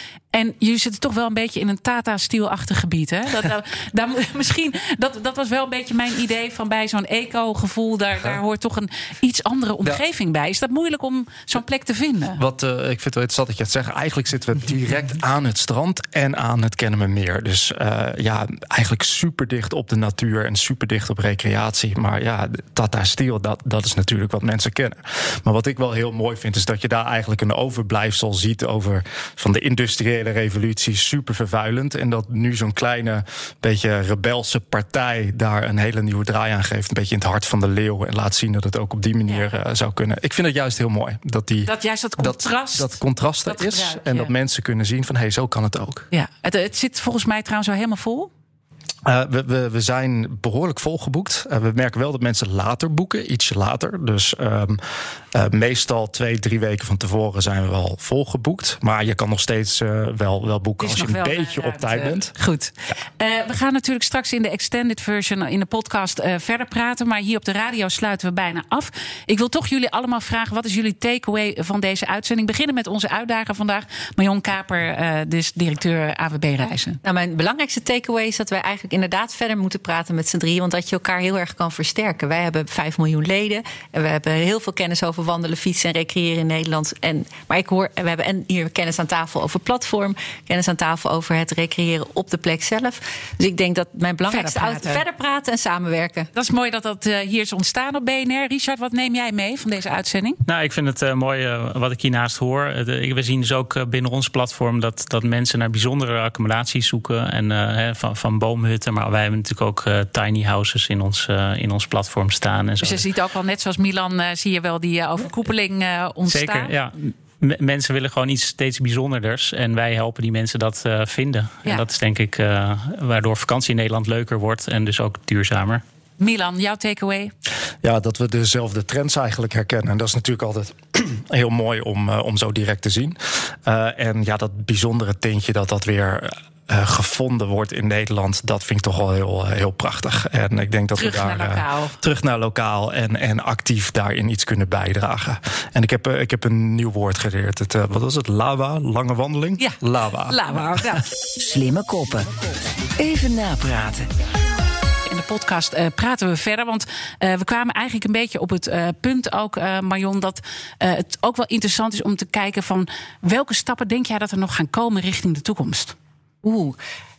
En jullie zitten toch wel een beetje in een Tata-stielachtig gebied. Hè? Dat, daar, misschien, dat, dat was wel een beetje mijn idee van bij zo'n eco-gevoel. Daar, daar hoort toch een iets andere omgeving ja. bij. Is dat moeilijk om zo'n plek te vinden? Wat uh, ik vind het wel interessant dat je het zegt. Eigenlijk zitten we direct aan het strand en aan het Kennemermeer. Dus uh, ja, eigenlijk super dicht op de natuur en super dicht op recreatie. Maar ja, Tata-stiel, dat, dat is natuurlijk wat mensen kennen. Maar wat ik wel heel mooi vind, is dat je daar eigenlijk een overblijfsel ziet over van de industriële revolutie super vervuilend. En dat nu zo'n kleine, beetje rebelse partij daar een hele nieuwe draai aan geeft. Een beetje in het hart van de leeuw. En laat zien dat het ook op die manier ja. uh, zou kunnen. Ik vind het juist heel mooi. Dat, die, dat juist dat contrast. Dat, dat contrast er is. Gebruik, en ja. dat mensen kunnen zien van hé, hey, zo kan het ook. Ja, het, het zit volgens mij trouwens al helemaal vol. Uh, we, we, we, zijn behoorlijk volgeboekt. Uh, we merken wel dat mensen later boeken, ietsje later. Dus um, uh, meestal twee, drie weken van tevoren zijn we wel volgeboekt. Maar je kan nog steeds wel, wel boeken als je een beetje op tijd bent. Goed. Ja. we gaan natuurlijk straks in de extended version in de podcast verder praten. Maar hier op de radio sluiten we bijna af. Ik wil toch jullie allemaal vragen: wat is jullie takeaway van deze uitzending? Beginnen met onze uitdager vandaag, Marion Kaper, dus directeur AWB Reizen. Nou, mijn belangrijkste takeaway is dat wij eigenlijk inderdaad verder moeten praten met z'n drieën. Want dat je elkaar heel erg kan versterken. Wij hebben 5 miljoen leden. En we hebben heel veel kennis over wandelen, fietsen en recreëren in Nederland. En, maar ik hoor, we hebben en hier kennis aan tafel over platform. Kennis aan tafel over het recreëren op de plek zelf. Dus ik denk dat mijn belangrijkste verder praten, verder praten en samenwerken. Dat is mooi dat dat uh, hier is ontstaan op BNR. Richard, wat neem jij mee van deze uitzending? Nou, ik vind het uh, mooi uh, wat ik hiernaast hoor. we zien dus ook binnen ons platform dat, dat mensen naar bijzondere accommodaties zoeken. En van, van Maar wij hebben natuurlijk ook uh, tiny houses in ons, uh, in ons platform staan. En zo. Dus je ziet ook al, net zoals Milan, uh, zie je wel die overkoepeling ontstaan. Zeker, ja. M mensen willen gewoon iets steeds bijzonderders. En wij helpen die mensen dat vinden. Ja. En dat is denk ik waardoor vakantie in Nederland leuker wordt. En dus ook duurzamer. Milan, jouw takeaway? Ja, dat we dezelfde trends eigenlijk herkennen. En dat is natuurlijk altijd heel mooi om, uh, om zo direct te zien. Uh, en ja, dat bijzondere tintje dat dat weer uh, gevonden wordt in Nederland, dat vind ik toch wel heel, heel prachtig. En ik denk dat terug we daar naar lokaal. Uh, terug naar lokaal en, en actief daarin iets kunnen bijdragen. En ik heb, uh, ik heb een nieuw woord geleerd. Het, wat was het? Lava? Lange wandeling? Ja. Lava. Lava. Ja. Slimme koppen. Even napraten podcast uh, praten we verder. Want uh, we kwamen eigenlijk een beetje op het uh, punt ook, Marion, dat het ook wel interessant is om te kijken van welke stappen denk jij dat er nog gaan komen richting de toekomst? Oeh.